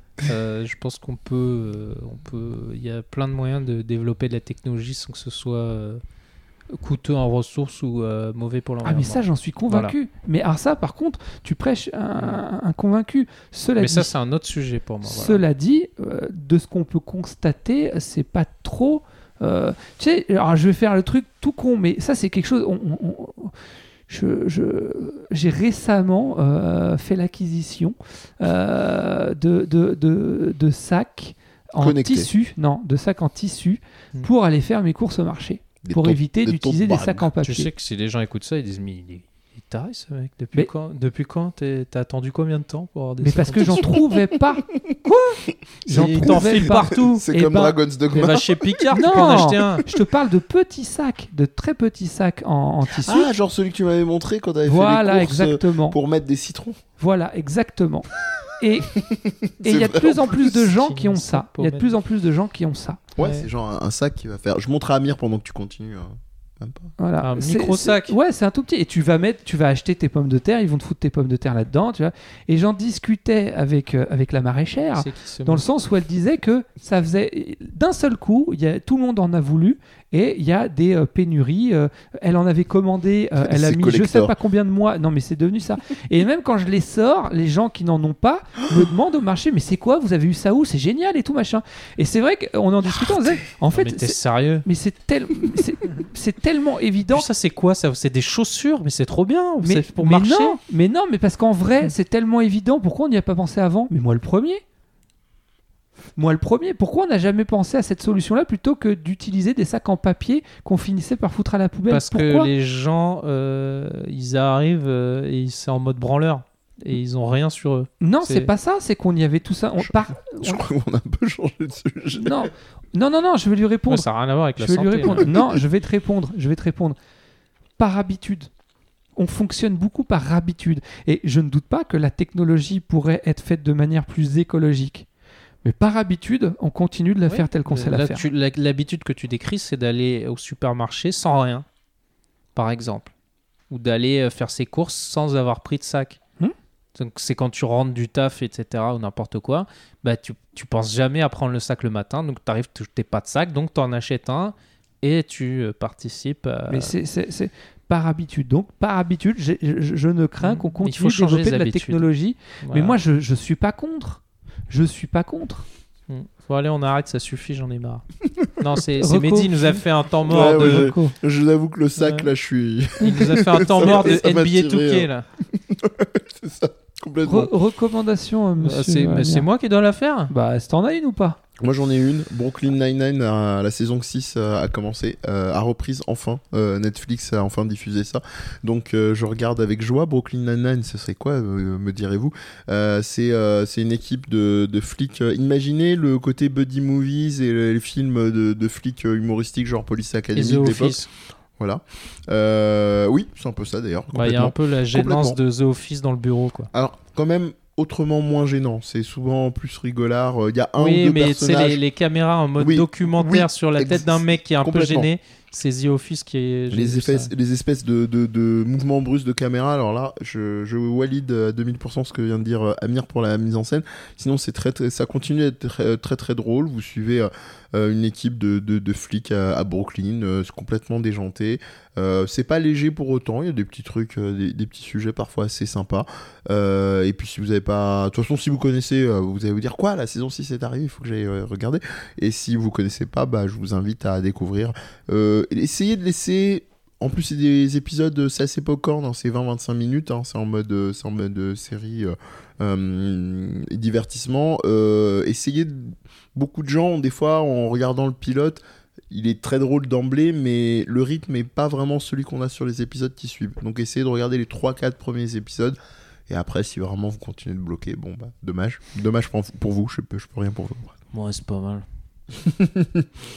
euh, je pense qu'on peut, euh, on peut, il y a plein de moyens de développer de la technologie sans que ce soit euh, coûteux en ressources ou euh, mauvais pour Ah l'environnement. mais ça j'en suis convaincu. Mais alors ça par contre, tu prêches un, un convaincu. Cela Mais dit, ça, c'est un autre sujet pour moi. voilà. cela dit, euh, de ce qu'on peut constater, c'est pas trop. euh, tu sais, alors je vais faire le truc tout con, mais ça c'est quelque chose. on- on- on- je- je- j'ai récemment euh, fait l'acquisition euh, de, de, de, de sacs en tissu, non, de sacs en tissu Hmm. pour aller faire mes courses au marché, Des pour éviter d'utiliser des sacs en papier. Tu sais que si les gens écoutent ça, ils disent mais il est, il est taré ce mec. Depuis Mais- quand Depuis quand T'as attendu combien de temps pour avoir des Mais parce que j'en sacs en trouvais pas. Quoi? J'en trouvais partout. C'est Eh comme ben, Dragon's Dogma. va chez Picard, tu Non. peux en acheter un. Je te parle de petits sacs, de très petits sacs en, en tissu. Ah, genre celui que tu m'avais montré quand t'avais voilà, fait les courses euh, exactement. pour mettre des citrons. Voilà, exactement. Et il y a de plus en plus de gens qui ont ça. Il y a de plus en plus de gens qui ont ça. Ouais, c'est genre un, sac qui va faire. Je montre à Amir pendant que tu continues. hein. Même pas. Voilà. Un C'est- micro-sac. c'est- Ouais, c'est un tout petit. Et tu vas mettre, tu vas acheter tes pommes de terre. Ils vont te foutre tes pommes de terre là-dedans, tu vois. Et j'en discutais avec euh, avec la maraîchère. Dans le sens où elle disait que ça faisait d'un seul coup, il y a, tout le monde en a voulu et il y a des euh, pénuries. euh, elle en avait commandé, euh, elle a mis je sais collector. pas combien de mois. Non, mais c'est devenu ça. et même quand je les sors, les gens qui n'en ont pas me demandent au marché mais c'est quoi Vous avez eu ça où? C'est génial et tout machin. Et c'est vrai qu'on en discutait, on disait en Non, fait, mais t'es sérieux? mais c'est tel- c'est- c'est tellement évident. Puis ça c'est quoi ça? C'est des chaussures, mais c'est trop bien. Mais, C'est pour mais marcher? non, mais non, mais parce qu'en vrai, c'est tellement évident. Pourquoi on n'y a pas pensé avant? Mais moi le premier. Moi le premier. Pourquoi on n'a jamais pensé à cette solution-là plutôt que d'utiliser des sacs en papier qu'on finissait par foutre à la poubelle? Parce Pourquoi? que les gens, euh, ils arrivent euh, et c'est en mode branleur et ils ont rien sur eux. Non, c'est- pas ça. C'est qu'on y avait tout ça. On Je- crois qu'on a un peu changé de sujet. Non, non, non, non. Je vais lui répondre. ça n'a rien à voir avec je la vais santé. lui répondre. là. non, je vais te répondre. Je vais te répondre. Par habitude. On fonctionne beaucoup par habitude. Et je ne doute pas que la technologie pourrait être faite de manière plus écologique. Mais par habitude, on continue de la faire telle qu'on sait la faire. L'habitude que tu décris, c'est d'aller au supermarché sans rien, par exemple. Ou d'aller euh, faire ses courses sans avoir pris de sac. Hmm. Donc c'est quand tu rentres du taf, etc., ou n'importe quoi, bah, tu, tu penses jamais à prendre le sac le matin, donc tu arrives, tu n'as pas de sac, donc tu en achètes un et tu euh, participes à... Mais c'est- par habitude. Donc, par habitude, je, je ne crains Mm. qu'on continue de développer de la technologie. Mais moi, je ne suis pas contre. Je suis pas contre. Hmm. Bon, allez, on arrête, ça suffit, j'en ai marre. non, c'est c'est Mehdi, il nous a fait un temps mort Ouais, de... ouais. Je vous avoue que le sac, Ouais. là, je suis. Il nous a fait un temps Ça mort m'a- de ça m'a NBA tiré, 2K, hein. là. C'est ça, complètement. Re- recommandation, euh, Ah, monsieur. c'est mais c'est moi qui dois la faire Bah, est-ce que t'en as une ou pas? Moi j'en ai une. Brooklyn Nine-Nine, la saison 6 euh, a commencé, euh, a reprise enfin. Euh, Netflix a enfin diffusé ça. Donc euh, je regarde avec joie. Brooklyn Nine-Nine, ce serait quoi, euh, me direz-vous? Euh, C'est euh, c'est une équipe de, de flics. imaginez le côté buddy movies et les, les films de, de flics humoristiques, genre Police Academy de l'époque. Office. Voilà. Euh, oui, c'est un peu ça d'ailleurs. Bah, Il y a un peu la gênance de The Office dans le bureau, quoi. Alors, quand même, autrement moins gênant. C'est souvent plus rigolard. Euh, Il y a un ou oui, deux mais personnages. les, les caméras en mode Oui, documentaire oui, sur la tête d'un mec qui est un peu gêné, c'est The Office qui est. Les, espèces, les espèces de, de, de mouvements brusques de caméra, alors là, je, je valide à 2000% ce que vient de dire euh, Amir pour la mise en scène. Sinon, c'est très, très, ça continue d'être très, très très drôle. Vous suivez euh, euh, une équipe de, de, flics à, à Brooklyn, euh, c'est complètement déjanté. Euh, c'est pas léger pour autant, il y a des petits trucs, euh, des, petits sujets parfois assez sympas. Euh, et puis, si vous avez pas. De toute façon, si vous connaissez, euh, vous allez vous dire quoi, la saison 6 est arrivée, il faut que j'aille regarder. Et si vous connaissez pas, bah, je vous invite à découvrir. Essayez de laisser. En plus, c'est des épisodes, c'est assez popcorn, hein, c'est 20-25 minutes, hein, c'est en mode, en mode série euh, divertissement. Essayez, de- beaucoup de gens, des fois, en regardant le pilote, il est très drôle d'emblée, mais le rythme est pas vraiment celui qu'on a sur les épisodes qui suivent. Donc essayez de regarder les 3-4 premiers épisodes. Et après, si vraiment vous continuez de bloquer, bon bah, dommage. Dommage pour, vous, je peux, je peux rien pour vous. Ouais, c'est pas mal.